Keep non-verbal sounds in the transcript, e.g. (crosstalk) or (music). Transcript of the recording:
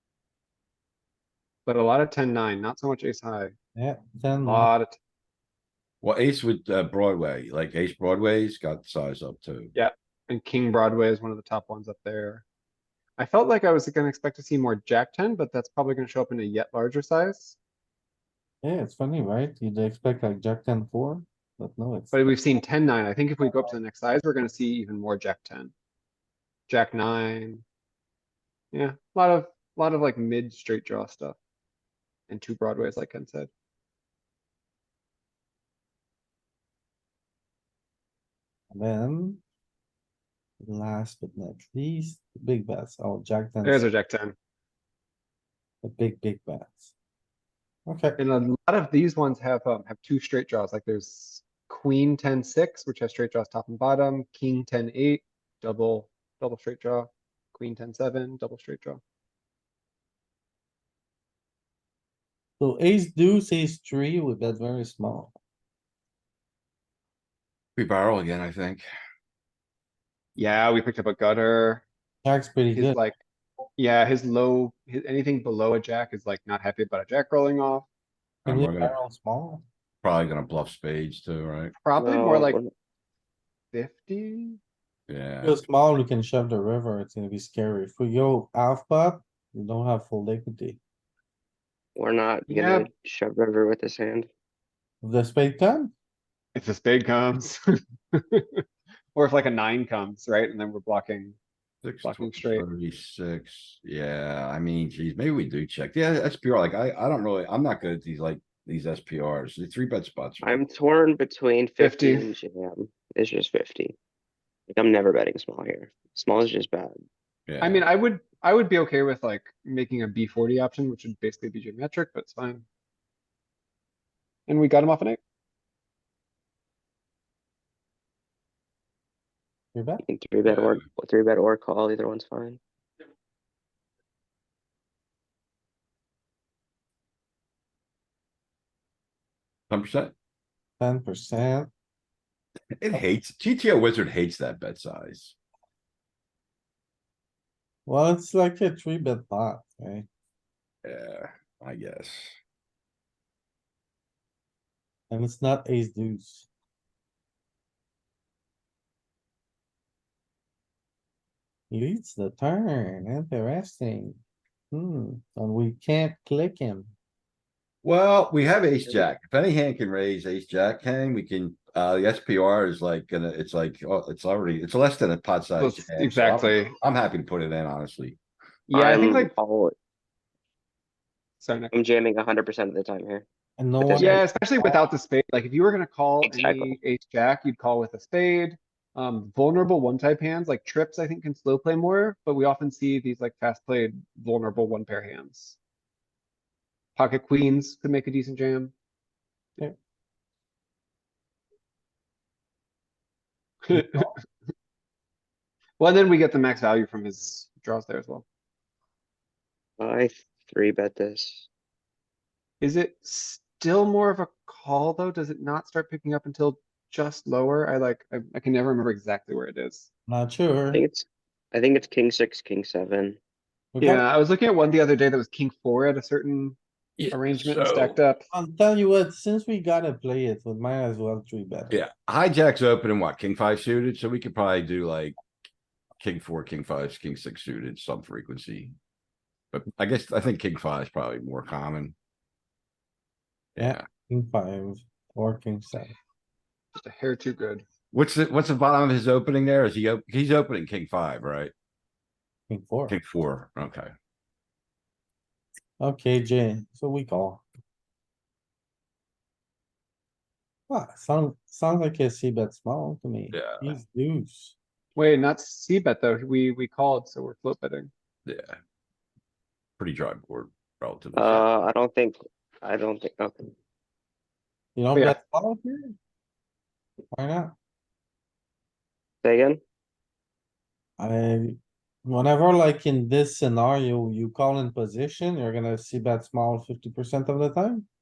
But a lot of ten, nine, not so much ace high, yeah, ten, a nine. lot of, Well, ace with uh, Broadway, like ace Broadway's got size up too. and king Broadway is one of the top ones up there. I felt like I was gonna expect to see more jack ten, but that's probably gonna show up in a yet larger size. yeah, it's funny, right? You'd expect like jack ten four, but no, it's. But we've seen ten, nine. I think if we go up to the next size, we're gonna see even more jack ten. Jack nine. Yeah, a lot of, lot of like mid straight draw stuff. And two broadways, like Ken said. Then. Last but not least, the big bets, oh, jack ten, There's our the jack ten. big, big bets. Okay, And a lot of these ones have, um, have two straight draws, like there's queen ten six, which has straight draws top and bottom, king ten eight, double, double straight draw, queen ten seven, double straight draw. so ace deuce, ace three, we bet very small. We barrel again, I think. Yeah, we picked up a gutter. Jack's pretty His good, like, yeah, his low, his, anything below a jack is like not happy about a jack rolling off. can And we we're gonna- barrel small? Probably gonna bluff spades too, right? Probably more No, like we're- fifty. Yeah, Go small, we can shove the river, it's gonna be scary, if we go half pot, we don't have full equity. We're not Yeah. gonna shove river with this hand. If The spade ten, If the spade comes. (laughs) Or if like a nine comes, right? And then we're blocking. six, Fucking tw- straight. thirty-six, yeah, I mean, geez, maybe we do check, yeah, SPR, like, I, I don't really, I'm not good at these, like, these SPRs, the three bet spots. are- I'm torn between 50. fifty and jam. It's just fifty. Like I'm never betting small here. Small is just bad. I mean, Yeah. I would, I would be okay with like making a B forty option, which would basically be geometric, but it's fine. And we got him off an eight. you bet, You can three bet or three bet or call, either one's fine. Ten percent, ten percent, it hates, GTO wizard hates that bet size. well, it's like a three bet pot, right? Yeah, I guess. And it's not ace deuce. Leads the turn, interesting. Hmm, and we can't click him. Well, we have ace jack. If any hand can raise ace jack hand, we can, uh, the SPR is like, gonna, it's like, oh, it's already, it's less than a pot size. That's hand, so I'm- Exactly. I'm happy to put it in, honestly. Yeah, I think I'm like, all- so next. I'm jamming hundred percent of the time here. And no But one, that's- Yeah, especially without the spade. Like if you were gonna call Exactly. any ace jack, you'd call with a spade. Um, vulnerable one type hands like trips, I think can slow play more, but we often see these like fast played vulnerable one pair hands. Pocket queens could make a decent jam. Yeah. (laughs) Well, then we get the max value from his draws there as well. I three bet this. Is it still more of a call though? Does it not start picking up until just lower? I like, I, I can never remember exactly where it is. not sure. I think it's, I think it's king six, king seven. We got- Yeah, I was looking at one the other day that was king four at a certain arrangement and stacked up. I'll tell you what, since we gotta play it, we might as well three bet. Yeah, hijack's open and what, king five suited, so we could probably do like. King four, king five, king six suited, some frequency. But I guess, I think king five is probably more common. Yeah, King five or king seven. Just a hair too good. what's the, what's the bottom of his opening there? Is he, op- he's opening king five, right? King four. King four, okay. Okay, Jay, so we call. Wow, Ah, sound, sounds like a C bet small to me. Yeah. He's deuce. Wait, not C bet though. We, we called, so we're float betting. Yeah. Pretty dry board relative. Uh, I don't think, I don't think, okay. You don't Yeah. bet small here? Why not? Say again? I, whenever like in this scenario, you call in position, you're gonna see bet small fifty percent of the time.